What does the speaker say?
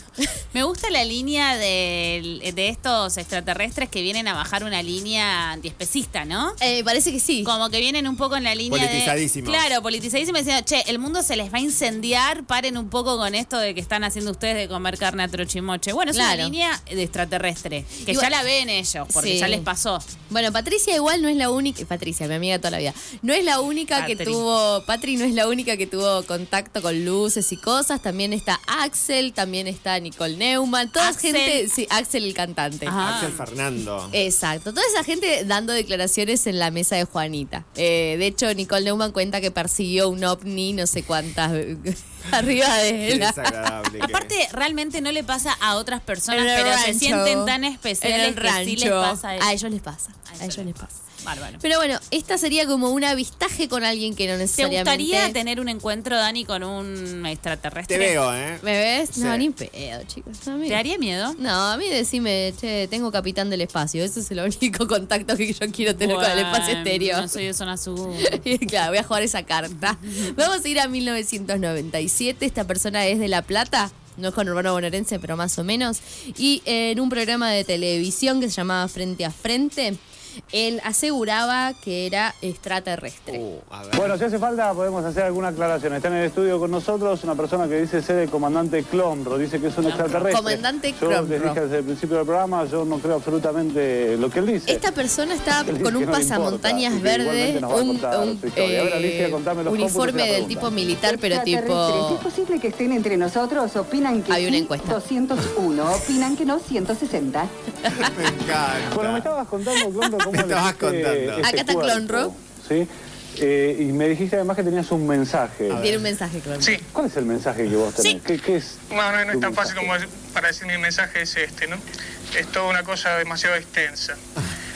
Me gusta la línea del- de estos extraterrestres que vienen a bajar una línea antiespecista, ¿no? Eh, parece que sí. Como que vienen un poco en la línea Politizadísimos. de... Claro, politizadísimos. Diciendo, che, el mundo se les va a incendiar, paren un poco con esto de que están haciendo ustedes de comer carne a trochimoche. Bueno, es una Claro. línea de extraterrestre, que Igual- ya la ven ellos, porque Sí. ya les pasó. Bueno, Patricia igual no es la única, eh, Patricia, mi amiga de toda la vida, no es la única que Patri. tuvo, Patri no es la única que tuvo contacto con luces y cosas, también está Axel, también está Nicole Neumann, toda Axel. Ah, gente, sí, Axel el cantante. Ajá. Axel Fernando. Eh, Exacto, toda esa gente dando declaraciones en la mesa de Juanita. Eh, de hecho, Nicole Neumann cuenta que persiguió un ovni no sé cuántas arriba de Qué él. desagradable. que- Aparte, realmente no le pasa a otras personas, En el pero se rancho. sienten tan En especiales el que sí les rancho. pasa a ellos. A ellos les pasa, a ellos les pasa. Bárbaro. Pero bueno, esta sería como un avistaje con alguien que no ¿Te necesariamente... gustaría tener un encuentro, Dani, con un extraterrestre? Te veo, ¿eh? ¿Me ves? No, Sí. ni pedo, chicos. No, a mí- ¿Te haría miedo? No, a mí decime, che, tengo capitán del espacio. Ese es el único contacto que yo quiero tener con el espacio Bueno, exterior. No soy de zona sur. claro, voy a jugar esa carta. Vamos a ir a 1997. Esta persona es de La Plata. No es con Urbano Bonaerense, pero más o menos. Y en un programa de televisión que se llamaba Frente a Frente, él aseguraba que era extraterrestre. Uh, a ver. Bueno, si hace falta podemos hacer alguna aclaración. Está en el estudio con nosotros una persona que dice ser el comandante Clomro, dice que es un extraterrestre. Comandante Yo Clomro. les dije desde el principio del programa, yo no creo absolutamente lo que él dice. Esta persona está Él dice con que un no le pasamontañas importa, así que verde, igualmente nos va a un, contar un, su historia. A ver, Alicia, eh, contame los cómputos y uniforme la del pregunta. tipo militar, pero Extraterrestres. tipo... ¿Es posible que estén entre nosotros? Opinan que Hay una sí, encuesta. 201. Opinan que no, 160. Me encanta. Bueno, me estabas contando, Clonro, cómo Me estabas elegiste contando. ese Acá está cuerpo, Clonro. ¿Sí? Eh, y me dijiste además que tenías un mensaje. Tiene un mensaje, claro. Sí. ¿Cuál es el mensaje que vos tenés? ¿Qué, qué es? No, no, no tu es tan fácil mensaje? como para decir mi mensaje es este, ¿no? Es toda una cosa demasiado extensa.